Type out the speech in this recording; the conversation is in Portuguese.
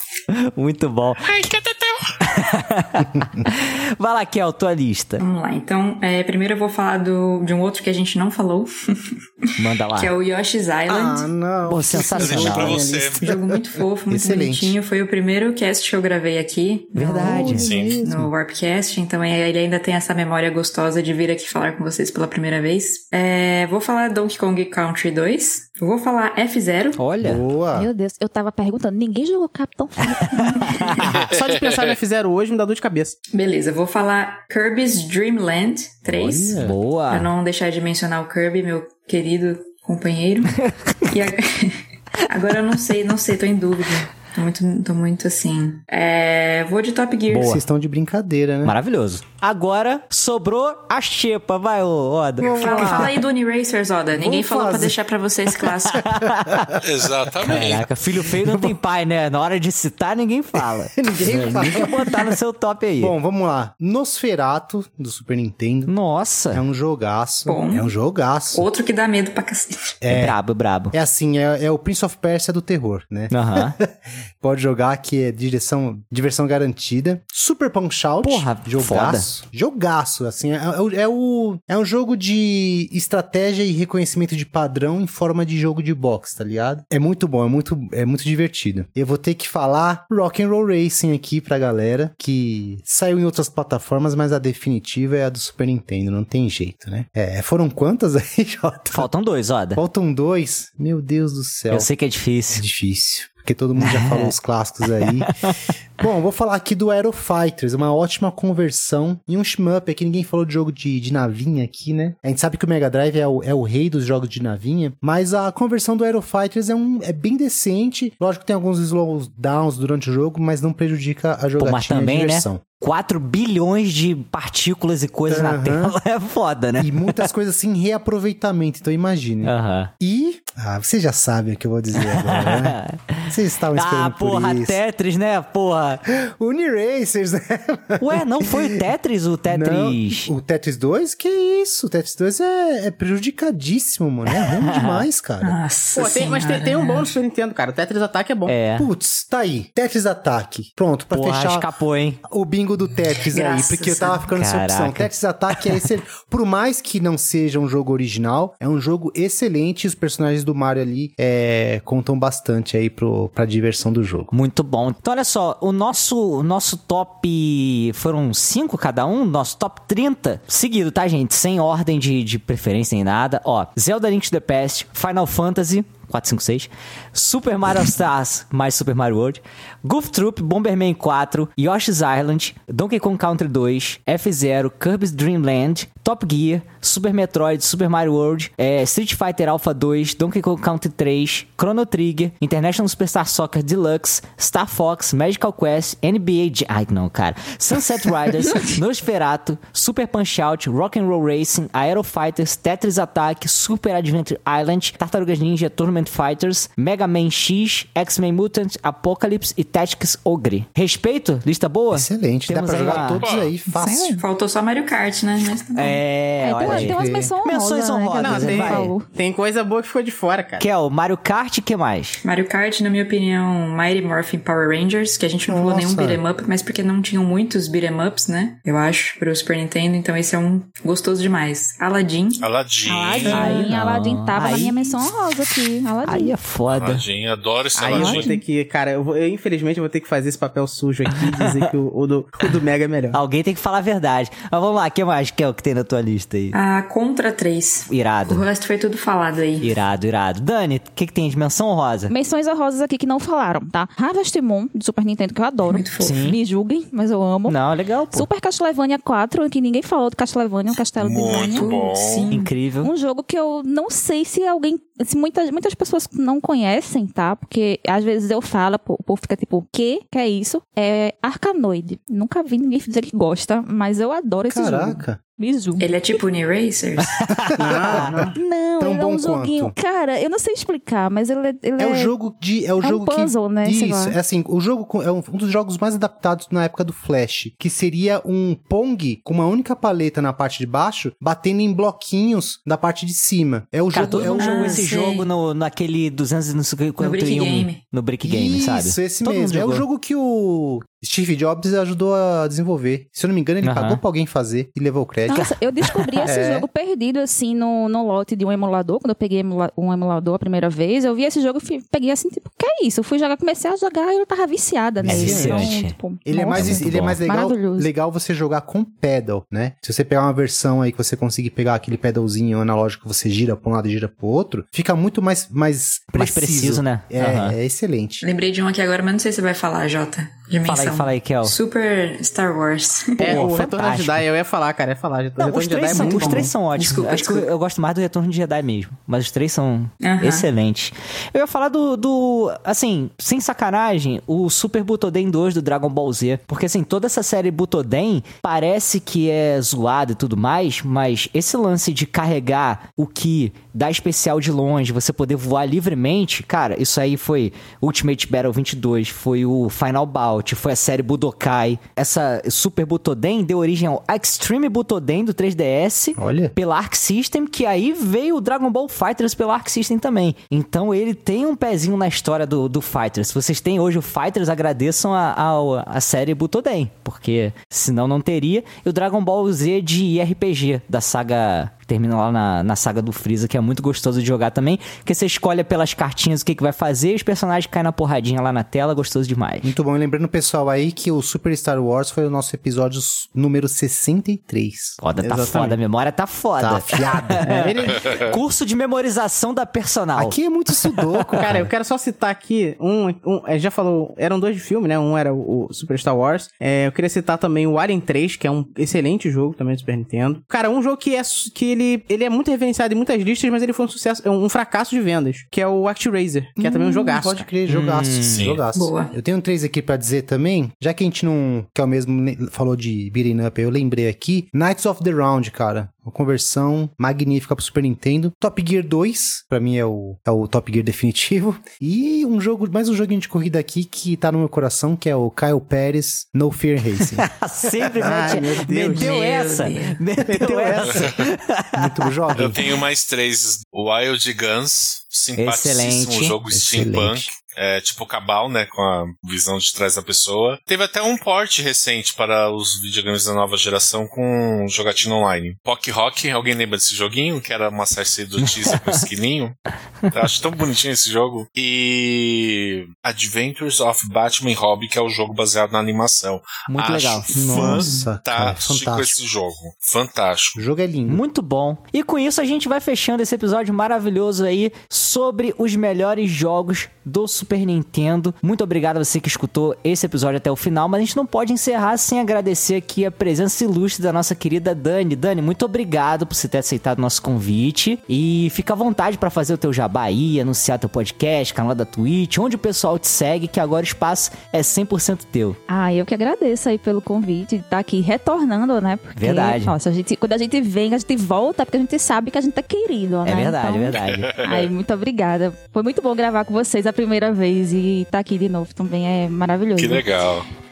Muito bom. Ai, catatau! Vai lá, Kel, tua lista. Vamos lá, então, é, primeiro eu vou falar do, de um outro que a gente não falou, Manda lá. que é o Yoshi's Ah, Island. não. Pô, Eu deixo pra sensacional. você. Jogo muito fofo, muito Excelente. bonitinho. Foi o primeiro cast que eu gravei aqui. no- Verdade. Sim. no Warpcast, então é- ele ainda tem essa memória gostosa de vir aqui falar com vocês pela primeira vez. É, vou falar Donkey Kong Country 2, vou falar F0, Olha. Boa. Meu Deus, eu tava perguntando, ninguém jogou Capitão Fácil. que- Ah, Só de pensar no F0 hoje me dá dor de cabeça. beleza, vou falar Kirby's Dream Land 3, Olha. pra Boa. não deixar de mencionar o Kirby, meu querido companheiro. e a- agora eu não sei, não sei, tô em dúvida. Tô muito, tô muito assim. É, É, vou de Top Gear. Vocês estão de brincadeira, né? Maravilhoso. Agora sobrou a xepa, vai, ô Oda. Fala, fala aí do Uniracers, Oda. Ninguém falou pra fazer. deixar pra você esse clássico. Exatamente. Caraca, filho feio não tem pai, né? Na hora de citar, ninguém fala. ninguém fala. Tem que botar no seu top aí. Bom, vamos lá. Nosferato, do Super Hum. Nintendo. Nossa, É um jogaço. Bom. É um jogaço. Outro que dá medo pra cacete. é brabo, brabo. É assim, é, é o Prince of Persia do terror, né? Aham. Pode jogar que é direção, diversão garantida. Super Punch Out. Porra, jogaço. Jogaço, assim. É, é o- é o, é um jogo de estratégia e reconhecimento de padrão em forma de jogo de boxe, tá ligado? É muito bom, é muito, é muito divertido. Eu vou ter que falar Rock and Roll Racing aqui pra galera, que saiu em outras plataformas, mas a definitiva é a do Super Nintendo, não tem jeito, né? É, foram quantas aí, Jota? Faltam dois, Oda. Faltam dois? Meu Deus do céu. Eu sei que é É difícil. difícil. Porque todo mundo já É. falou os clássicos aí. Bom, vou falar aqui do Aero Fighters, uma ótima conversão e um shmup. Aqui ninguém falou de jogo de, de navinha aqui, né? A gente sabe que o Mega Drive é o, é o rei dos jogos de navinha, mas a conversão do Aero Fighters é, um, é bem decente. Lógico que tem alguns slowdowns durante o jogo, mas não prejudica a jogatina Pô, mas também, e a né? diversão. 4 bilhões de partículas e coisas na Aham. tela é foda, né? E muitas coisas assim, reaproveitamento, então imagine. Aham. E... Ah, vocês já sabem o que eu vou dizer agora, né? Vocês estavam esperando É. Ah, porra, por isso. Tetris, né? Porra. Uniracers, né? Ué, não foi o Tetris o Tetris? Não, o Tetris 2? Que isso? O Tetris 2 é, é prejudicadíssimo, mano. É ruim demais, cara. Nossa Pô, tem- mas tem, Senhora. tem um bom no Super Nintendo, cara. O Tetris Attack é bom. É. Putz, tá aí. Tetris Ataque. Pronto, pra Porra, fechar escapou, hein? o bingo do Tetris aí, Graças porque eu tava ficando sem Caraca. opção. Tetris Attack é excelente. Por mais que não seja um jogo original, é um jogo excelente. Os personagens do Mario ali é, contam bastante aí pro, pra diversão do jogo. Muito bom. Então, olha só, o nosso, o nosso top. Foram cinco cada um? Nosso top 30 seguido, tá, gente? Sem ordem de, de preferência nem nada. Ó, Zelda Link to the Past, Final Fantasy. 456, Super Mario Stars mais Super Mario World, Goof Troop, Bomberman 4, Yoshi's Island, Donkey Kong Country 2, F-Zero, Kirby's Dream Land, Top Gear, Super Metroid, Super Mario World, é, Street Fighter Alpha 2, Donkey Kong Country 3, Chrono Trigger, International Superstar Soccer Deluxe, Star Fox, Magical Quest, NBA... J- Ai, não, cara. Sunset Riders, Nosferatu, Super Punch-Out, Rock'n'Roll Racing, Aero Fighters, Tetris Attack, Super Adventure Island, Tartarugas Ninja, Tournament Fighters, Mega Man X, X-Men Mutant, Apocalypse e Tactics Ogre. Respeito? Lista boa? Excelente, Temos dá pra aí jogar uma- todos aí, fácil. né? Faltou só Mario Kart, né? Mas tá bom. É, É, olha tem, aí. tem umas menções honrosas. Menções né, honrosas, que a Não, Mas é gente tem, vai. falou. tem coisa boa que ficou de fora, cara. Que é o Mario Kart, que mais? Mario Kart, na minha opinião, Mighty Morphin Power Rangers, que a gente não falou nenhum Nossa. beat'em up, mas porque não tinham muitos beat'em ups, né? Eu acho, pro Super Nintendo, então esse é um gostoso demais. Aladdin, Aladdin. Aladdin, Aí não. Aladdin tava na Aí- minha menção honrosa aqui. Aladdin. Aí é foda. Aladdin, adoro esse Aí Eu Aladdin. vou ter que, cara, eu, vou- eu, infelizmente eu vou ter que fazer esse papel sujo aqui e dizer que o, o do, o do Mega é melhor. Alguém tem que falar a verdade. Mas vamos lá, o que mais que é o que tem na tua lista aí? a Contra 3. O Irado. resto foi tudo falado aí. Irado, irado. Dani, o que, que tem de menção honrosa? Menções honrosas aqui que não falaram, tá? Harvest Moon, do Super Nintendo, que eu adoro. Muito fofo. Sim. Me julguem, mas eu amo. Não, legal, pô. Super Castlevania 4, que ninguém falou do Castlevania, o Castelo de Muito Lânia. bom. Sim. Incrível. Um jogo que eu não sei se alguém. Se muitas, muitas pessoas não conhecem, tá? Porque às vezes eu falo, pô, o povo fica tipo, o quê? Que é isso? É Arcanoid. Nunca vi ninguém dizer que gosta, mas eu adoro esse jogo. Caraca. Me julguem. Ele é tipo Uniracers? Ah, Não, Tão ele é bom um joguinho. quanto. Cara, eu não sei explicar, mas ele é. Ele É o é- jogo de. É o é um jogo que puzzle, né, sei Isso, lá. é assim, o jogo com- é um um dos jogos mais adaptados na época do Flash, que seria um Pong com uma única paleta na parte de baixo, batendo em bloquinhos da parte de cima. É o Cara, jogo. Tá, todo É o mundo jogou Ah, esse sei. jogo no, naquele 251. No Brick Game. No Brick Game, Isso, sabe? esse Todo mundo mesmo. É o jogou. jogo que o Steve Jobs ajudou a desenvolver. Se eu não me engano, ele Aham. pagou pra alguém fazer e levou o crédito. Nossa, eu descobri esse É. jogo perdido, assim, no, no lote de um emulador. Quando eu peguei emula- um emulador a primeira vez, eu vi esse jogo e fi- peguei assim, tipo, que é isso? Eu fui jogar, comecei a jogar e eu tava viciada nele. viciante. tipo, Ele é, nossa. mais, muito ele é bom. mais legal, Maravilhoso. legal você jogar com pedal, né? Se você pegar uma versão aí que você conseguir pegar aquele pedalzinho analógico que você gira pra um lado e gira pro outro, fica muito mais, mais preciso. Mais preciso, né? É, Aham. é excelente. Lembrei de um aqui agora, mas não sei se você vai falar, Jota. dimensão. Fala aí, fala aí, Kel. Super Star Wars. É, Pô, o Retorno de fantástico. Jedi, eu ia falar, cara, eu ia falar. Não, O Retorno os de Jedi três, é são, muito os bom. três são ótimos. né? Desculpa, Acho que desculpa. eu gosto mais do Retorno de Jedi mesmo. Mas os três são Aham. excelentes. Eu ia falar do, do- Assim, sem sacanagem, o Super Butoden 2 do Dragon Ball Z. Porque, assim, toda essa série Butoden parece que é zoada e tudo mais. Mas esse lance de carregar o que dá especial de longe, você poder voar livremente, cara, isso aí foi Ultimate Battle 22, foi o Final Bout, foi a série Budokai. Essa Super Butoden deu origem ao Extreme Butoden do 3DS Olha. pela Arc System, que aí veio o Dragon Ball Fighters pela Arc System também. Então ele tem um pezinho na história do, do Fighters. Se vocês têm hoje o Fighters, agradeçam a, a, a série Butoden, porque senão não teria. E o Dragon Ball Z de RPG, da saga. que Termina lá na, na saga do Freeza, que é muito gostoso de jogar também. Que você escolhe pelas cartinhas o que, que vai fazer, e os personagens caem na porradinha lá na tela, gostoso demais. Muito bom. E lembrando, pessoal, aí que o Super Star Wars foi o nosso episódio s- número 63. Foda, tá Exatamente. foda, a memória tá foda. Tá afiado. né? Curso de memorização da personal. Aqui é muito sudoku, Cara, eu quero só citar aqui um. um é, já falou. Eram dois de filme, né? Um era o, o Super Star Wars. É, eu queria citar também o Alien 3, que é um excelente jogo também do Super Nintendo. Cara, um jogo que é su- que ele, ele é muito reverenciado em muitas listas, mas ele foi um sucesso, é um fracasso de vendas, que é o ActRaiser, que é também Hum, um jogaço. Hum, Pode crer, jogaço. Hum, Sim. jogaço. Boa. Eu tenho três aqui pra dizer também, já que a gente não. que é o mesmo, né, falou de beating up, eu lembrei aqui. Knights of the Round, cara. Uma conversão magnífica pro Super Nintendo. Top Gear 2, pra mim é o, é o Top Gear definitivo. E um jogo, mais um joguinho de corrida aqui que tá no meu coração, que é o Kyle Pérez No Fear Racing. Tá Sempre Ai, mete, meu Deus. meteu Meu é essa. Deus. Meteu essa. Muito bom jogo. Eu tenho mais três. Wild Guns, simpaticíssimo Excelente. jogo Excelente. um steampunk. É, tipo Cabal, né? Com a visão de trás da pessoa. Teve até um port recente para os videogames da nova geração com jogatina online. Pock Rock, alguém lembra desse joguinho? Que era uma sacerdotisa com esquilinho. Eu acho tão bonitinho esse jogo. E Adventures of Batman e Hobby, que é o jogo baseado na animação. Muito acho legal. Nossa, cara, Fantástico, fantástico. esse jogo. Fantástico. O jogo é lindo. Muito bom. E com isso a gente vai fechando esse episódio maravilhoso aí sobre os melhores jogos do Super Nintendo. Muito obrigado a você que escutou esse episódio até o final, mas a gente não pode encerrar sem agradecer aqui a presença ilustre da nossa querida Dani. Dani, muito obrigado por você ter aceitado o nosso convite e fica à vontade para fazer o teu jabá aí, anunciar teu podcast, canal da Twitch, onde o pessoal te segue, que agora o espaço é 100% teu. Ah, eu que agradeço aí pelo convite de estar aqui retornando, né? Porque, Verdade. Nossa, a gente, quando a gente vem, a gente volta, porque a gente sabe que a gente é querido, né? É verdade, é Então, verdade. Ai, muito obrigada. Foi muito bom gravar com vocês a primeira vez e estar aqui de novo também é maravilhoso. Que legal.